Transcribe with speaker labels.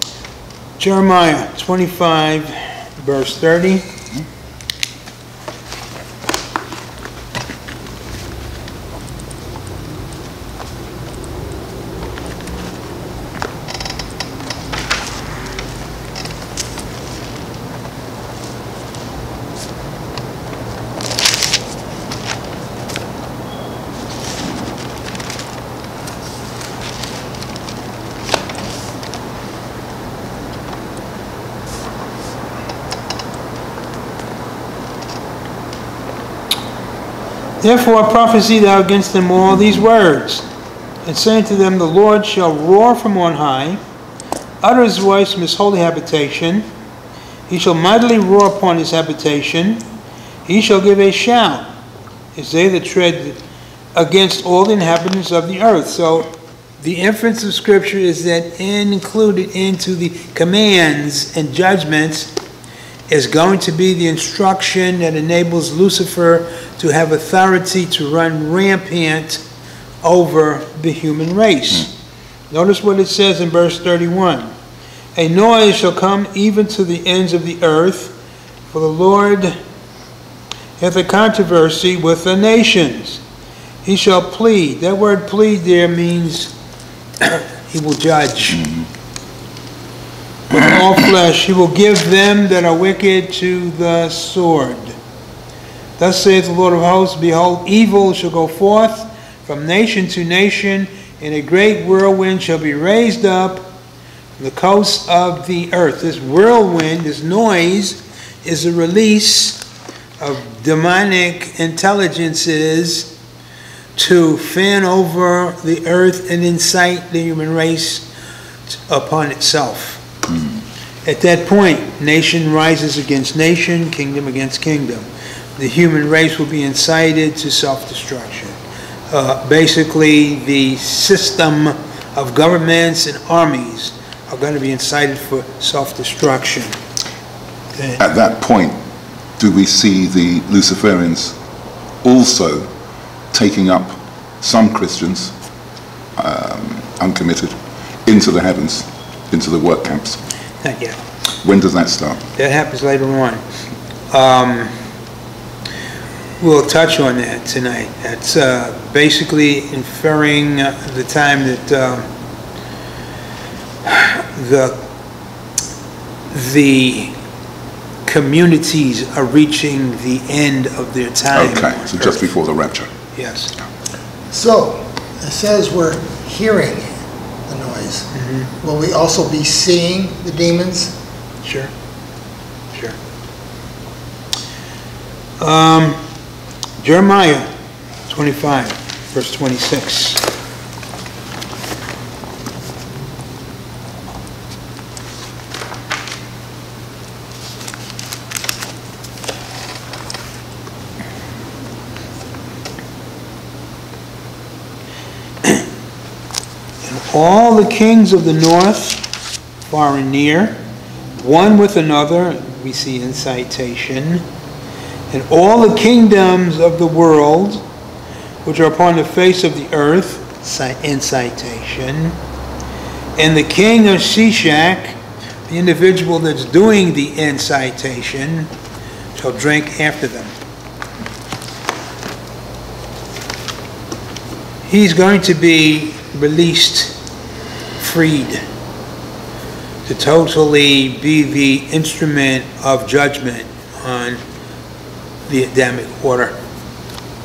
Speaker 1: Jeremiah 25, verse 30. Therefore prophesy thou against them all these words, and say unto them, The Lord shall roar from on high, utter his voice from his holy habitation. He shall mightily roar upon his habitation. He shall give a shout, as they that tread against all the inhabitants of the earth. So the inference of Scripture is that included into the commands and judgments is going to be the instruction that enables Lucifer to have authority to run rampant over the human race. Hmm. Notice what it says in verse 31 A noise shall come even to the ends of the earth, for the Lord hath a controversy with the nations. He shall plead. That word plead there means he will judge. Mm-hmm. With all flesh, he will give them that are wicked to the sword. Thus saith the Lord of hosts, Behold, evil shall go forth from nation to nation, and a great whirlwind shall be raised up from the coasts of the earth. This whirlwind, this noise, is a release of demonic intelligences to fan over the earth and incite the human race upon itself. At that point, nation rises against nation, kingdom against kingdom the human race will be incited to self-destruction. Uh, basically, the system of governments and armies are going to be incited for self-destruction.
Speaker 2: At that point, do we see the Luciferians also taking up some Christians, um, uncommitted, into the heavens, into the work camps?
Speaker 1: Not yet.
Speaker 2: When does that start?
Speaker 1: That happens later on. Um, We'll touch on that tonight. That's uh, basically inferring uh, the time that uh, the the communities are reaching the end of their time.
Speaker 2: Okay,
Speaker 1: on
Speaker 2: so just before the rapture.
Speaker 1: Yes.
Speaker 3: So, it says we're hearing the noise. Will we also be seeing the demons?
Speaker 1: Sure, sure. Um, Jeremiah 25, verse 26. And all the kings of the north, far and near, one with another, we see incitation, and all the kingdoms of the world, which are upon the face of the earth, ci- incitation, and the king of Sheshach, the individual that's doing the incitation, shall drink after them. He's going to be released, freed to totally be the instrument of judgment on the Adamic order